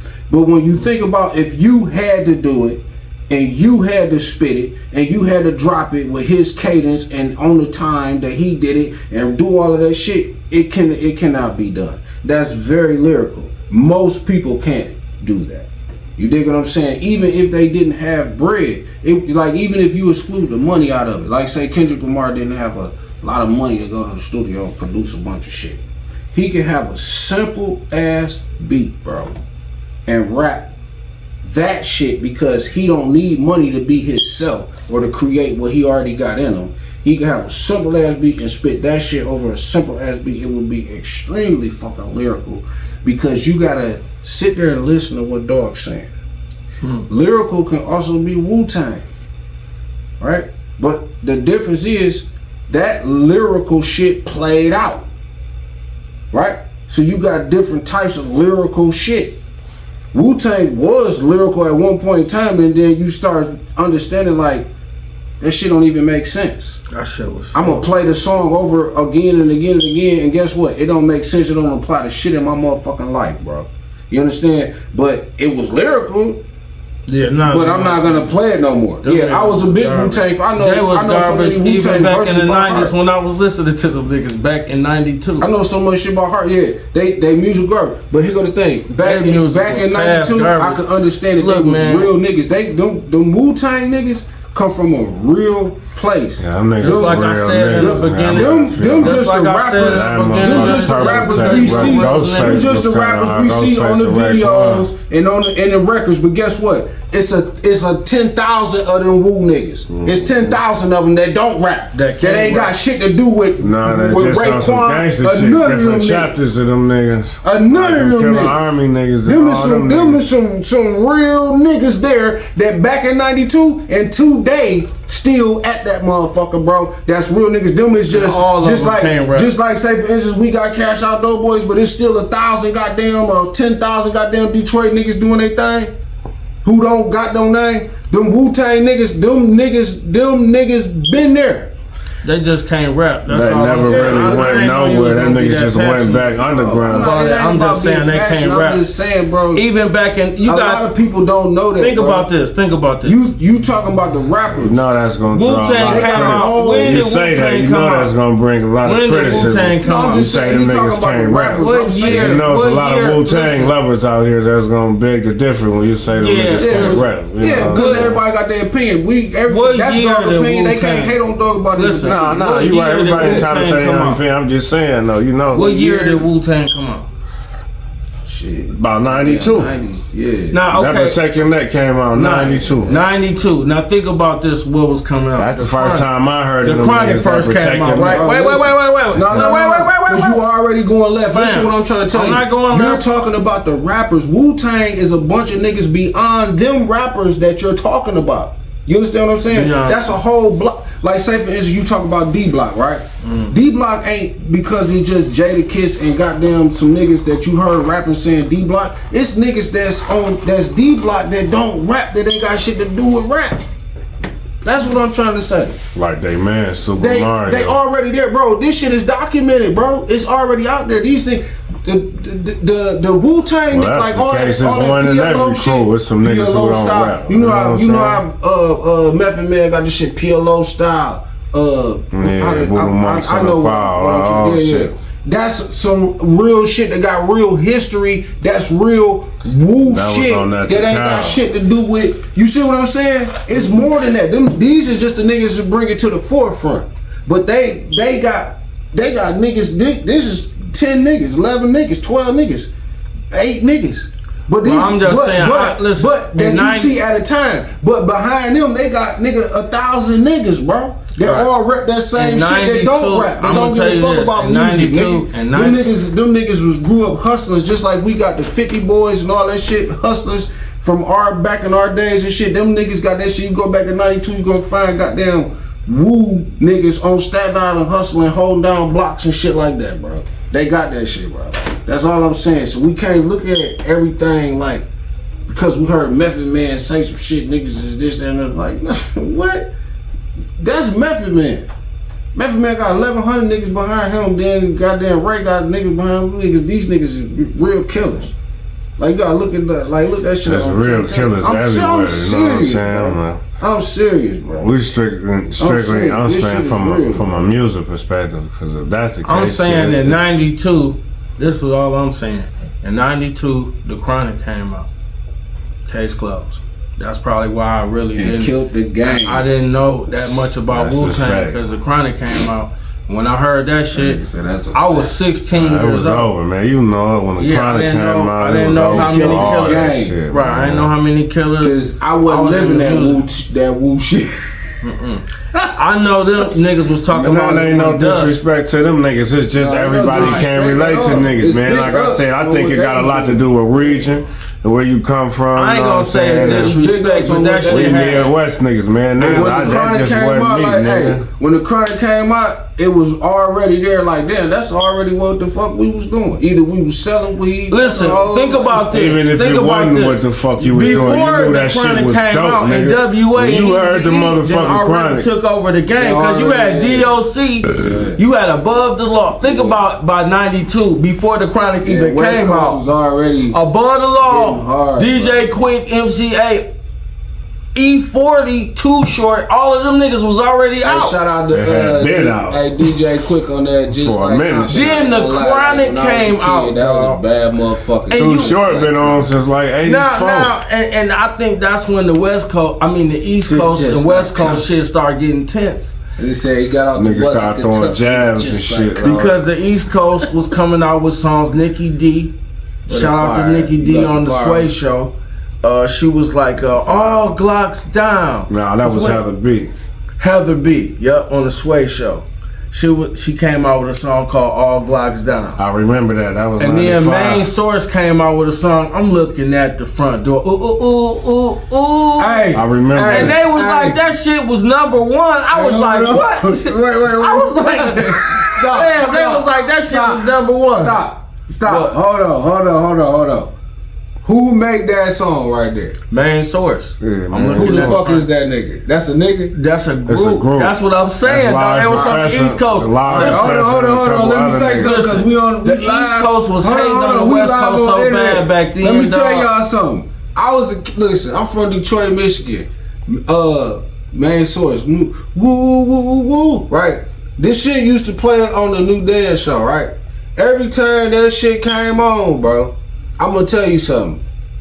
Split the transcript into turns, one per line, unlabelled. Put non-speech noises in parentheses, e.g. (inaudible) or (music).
But when you think about if you had to do it and you had to spit it and you had to drop it with his cadence and on the time that he did it and do all of that shit, it can it cannot be done. That's very lyrical. Most people can't do that. You dig what I'm saying? Even if they didn't have bread, it like even if you exclude the money out of it, like say Kendrick Lamar didn't have a lot of money to go to the studio and produce a bunch of shit. He could have a simple ass beat, bro, and rap that shit because he don't need money to be himself or to create what he already got in him. He can have a simple ass beat and spit that shit over a simple ass beat. It would be extremely fucking lyrical because you gotta sit there and listen to what Dog's saying. Hmm. Lyrical can also be Wu Tang, right? But the difference is that lyrical shit played out, right? So you got different types of lyrical shit. Wu Tang was lyrical at one point in time, and then you start understanding like that shit don't even make sense.
That shit was.
I'm gonna play the song over again and again and again, and guess what? It don't make sense. It don't apply to shit in my motherfucking life, bro. You understand? But it was lyrical,
yeah, nah,
but I'm not gonna play it no more.
Them
Yeah, I was a big Wu. Tang. I know.
They was
I know so
garbage
many Wu
even back in the
by
'90s when I was listening to them niggas back in '92.
I know so much shit about heart. Yeah, they they music garbage. But here go the thing. Back in, back in '92, I could understand that
Look,
they was
man.
real niggas. They them them Wu Tang niggas come from a real place.
Yeah, them niggas
Just like I
real
said in
niggas,
the
man.
beginning.
Them, them
Just
just
like
the rappers.
at
the beginning,
Them just the rappers we see. Them just the rappers we see on the videos and on the in the records. But guess what? It's a it's a ten thousand of them Wu niggas. It's ten thousand of them that don't rap.
That
That, ain't
rap.
got shit to do with
Nah, that's
with
just on some
Raekwon.
gangster
or
shit.
none of them
Different
niggas.
chapters of them niggas.
Uh, none
Like
of them niggas.
Army niggas. and
Them is some,
them
them is some, some real niggas there that back in '92 and today still at that motherfucker, bro. That's real niggas. Them is just,
all
just like, just like say for instance, we got Cash Out Dope Boys, but it's still a thousand goddamn or ten thousand goddamn Detroit niggas doing their thing. Who don't got no name? Them Wu Tang niggas, them niggas, them niggas been there.
They just can't rap. That's
They
all
never
I'm saying.
really
I- I
went
ain't know you
nowhere.
was
Them
gonna
niggas
that
just went back underground.
No,
But
it
I'm just saying
being
they can't
passionate.
rap.
I'm just saying, bro.
Even back in you
a
got
lot of people don't know that.
think
bro.
about this. Think about this.
You you talking about the rappers?
No, that's gonna draw a lot
Wu-Tang
of
came
came
out.
out.
When
When
You
did
say that,
Wu-Tang
you know that's gonna bring a lot
When
of
did
criticism.
Wu-Tang come
No, I'm just
say
saying
them
talking
niggas
about
can't rap.
rappers.
What
I'm saying,
year?
You know, there's a lot of Wu Tang lovers out here that's gonna beg the difference when you say them
Yeah,
niggas
yeah,
can't rap. You
yeah,
know?
because everybody got their opinion. We every, that's
year
dog opinion. They can't hate on dog about his
Listen,
opinion.
Nah, nah,
What
you
year
right.
did
Everybody trying to say
come
your
out?
opinion. I'm just saying though, you know.
What year
year?
did Wu Tang come out?
Shit.
About 92.
90s, yeah.
Now,
Never
okay.
Take Your Neck came out 92.
92. Now think about this. What was coming out?
That's the first
Chronic.
time I heard it.
The
of them
Chronic
niggas
first
that
came
protect
out,
your
right?
neck.
Wait, wait, wait, wait, wait.
No, no, no,
wait, wait, wait, wait,
Because
wait.
you already going left.
Fam,
Listen what I'm trying to tell
I'm
you.
not going
you're
left.
talking about the rappers. Wu Tang is a bunch of niggas beyond them rappers that you're talking about. You understand what I'm saying?
Yeah.
That's a whole block. Like say for instance, you talk about D Block, right?
Mm.
D Block ain't because he just Jadakiss and goddamn some niggas that you heard rapping saying D Block. It's niggas that's on that's D Block that don't rap that ain't got shit to do with rap. That's what I'm trying to say.
Like they man, Super
They
Mario.
they already there, bro. This shit is documented, bro. It's already out there. These things, the the the, the Wu Tang,
Well,
like all that, all that
one
PLO shit.
crew. It's some niggas who
PLO
don't
style.
rap.
You know
You know
how
what
you
I'm
know how uh uh Method Man got this shit PLO style. Uh,
Yeah,
I,
Monks
I, I know what, what I'm, yeah,
shit.
yeah. That's some real shit that got real history. That's real woo
That
shit
that
that ain't got shit to do with. You see what I'm saying? It's more than that. Them these are just the niggas who bring it to the forefront. But they they got they got niggas. This, this is ten niggas, eleven niggas, twelve niggas, eight niggas. But these,
I'm just
but,
saying,
but,
I- listen,
but that
in
you
90
see at a time. But behind them, they got nigga a thousand niggas, bro. They
Right.
all rap that same shit. They don't rap. They
I'ma
don't give a fuck
this,
about music, nigga. them
90
niggas, them niggas was grew up hustlers, just like we got the Fifty Boys and all that shit. Hustlers from our back in our days and shit. Them niggas got that shit. You go back in '92, you gonna find goddamn woo niggas on Staten Island hustling, holding down blocks and shit like that, bro. They got that shit, bro. That's all I'm saying. So we can't look at everything like because we heard Method Man say some shit, niggas is this that, and that. Like, (laughs) what? That's Method Man. Method Man got 1,100 niggas behind him. Then goddamn Ray got niggas behind him. Niggas, these niggas is real killers. Like you gotta look at that. Like look at that shit.
There's
I'm
real
trying to tell you.
killers
I'm,
everywhere.
I'm
you know what I'm
serious,
saying?
bro. I'm serious, bro.
we strictly, strictly.
saying,
I'm
this
saying
shit is
from a,
real,
from a
bro.
music perspective, because if that's the case,
I'm saying
it's-
in '92, this was all I'm saying. In '92, The Chronic came out. Case closed. That's probably why I really
and
didn't.
killed the game.
I didn't know that much about
That's
Wu Tang because The Chronic came out. When I heard that
Nigga
shit,
said that's a
I was
fact.
16
It
years
was
old.
over, man. You know it when the
Yeah,
chronic came
know-
out.
I
it
didn't
was
know
over
how many killers-
Gang.
shit,
Right, I didn't know how many killers.
Cause I wasn't
I was
living that
music.
woo that woo shit.
I know them niggas was talking
But
about
now ain't no
when dust.
disrespect to them niggas. It's just
No,
everybody
no
can't relate to niggas,
It's
man.
big
Like I said, I
on
think it got a lot to
do.
do with region and where you come from.
I ain't
you know
gonna
what
say
I'm
it's
saying?
disrespect, but that
what they
shit
We
do.
had.
Midwest niggas, man.
When the
I, that
chronic
just
came out,
me,
like, hey,
nigga.
when the chronic came out, it was already there. Like, damn, that's already what the fuck we was doing. Either we was selling weed.
Listen,
or-
think about this.
Even if
think
it
about
wasn't
this.
what the fuck you was
Before
doing, you knew
the
that shit
Chronic
was
came
dope,
out and
nigga.
WA
When you heard the
Eazy-E,
motherfucking
then already
Chronic.
took over the game because you had DOC, you had Above the Law. Think about by '92 before the Chronic
Yeah,
even
West
came
Coast
out.
was already.
Above the Law,
hard,
DJ Quik, MCA. E40, Too Short, all of them niggas was already
Hey,
out.
shout out to
They had
uh,
been out.
hey DJ Quik on that. Just
For a
like
minute.
I'm
Then the Chronic
when I was a
came
kid,
out,
That was a bad motherfucker.
And
Too
you-
short been on since like '84.
Now, now, and, and I think that's when the West Coast, I mean the East
Just-
Coast the West
like-
Coast shit started getting tense
They said he got out the
Niggas
bus in
started throwing
Kentucky,
jabs and
just
shit,
like-
because the East Coast was coming out with songs. Nikki D,
But
shout out to
fire.
Nikki D on the
some
Sway
fire.
Show. Uh, she was like, uh, "All Glocks down."
Nah, that was
Sway-
Heather B.
Heather B. Yep, on the Sway Show. She was, she came out with a song called "All Glocks Down."
I remember that. That was
And then Main Source came out with a song. I'm looking at the front door. Ooh ooh ooh ooh ooh.
Hey,
I remember
And
that.
they was
hey.
like, that shit was number one. I was
Hold
like,
on.
what? (laughs)
Wait, wait, wait.
I was like,
Stop.
damn, they was like, that shit
stop,
was number one.
Stop. Stop.
What?
Hold on. Hold on. Hold on. Hold on. Who made that song right there?
Main Source.
Yeah, man.
Who the
at
fuck is that nigga? That's a nigga.
That's a group.
It's a group.
That's what I'm saying.
That's
dog. They was from the East Coast.
Professor- Large
Listen,
Hold on, hold on, hold on. Let me say something because we on we
The
live.
East Coast was
Hold
hating
hold
on the
we
West Coast so
internet.
bad back then,
Let me tell
dog.
y'all something. I was a, listen. I'm from Detroit, Michigan. Uh, main source. Woo woo woo woo woo. Right. This shit used to play on the New Dance Show. Right. Every time that shit came on, bro, I'm gonna tell you something.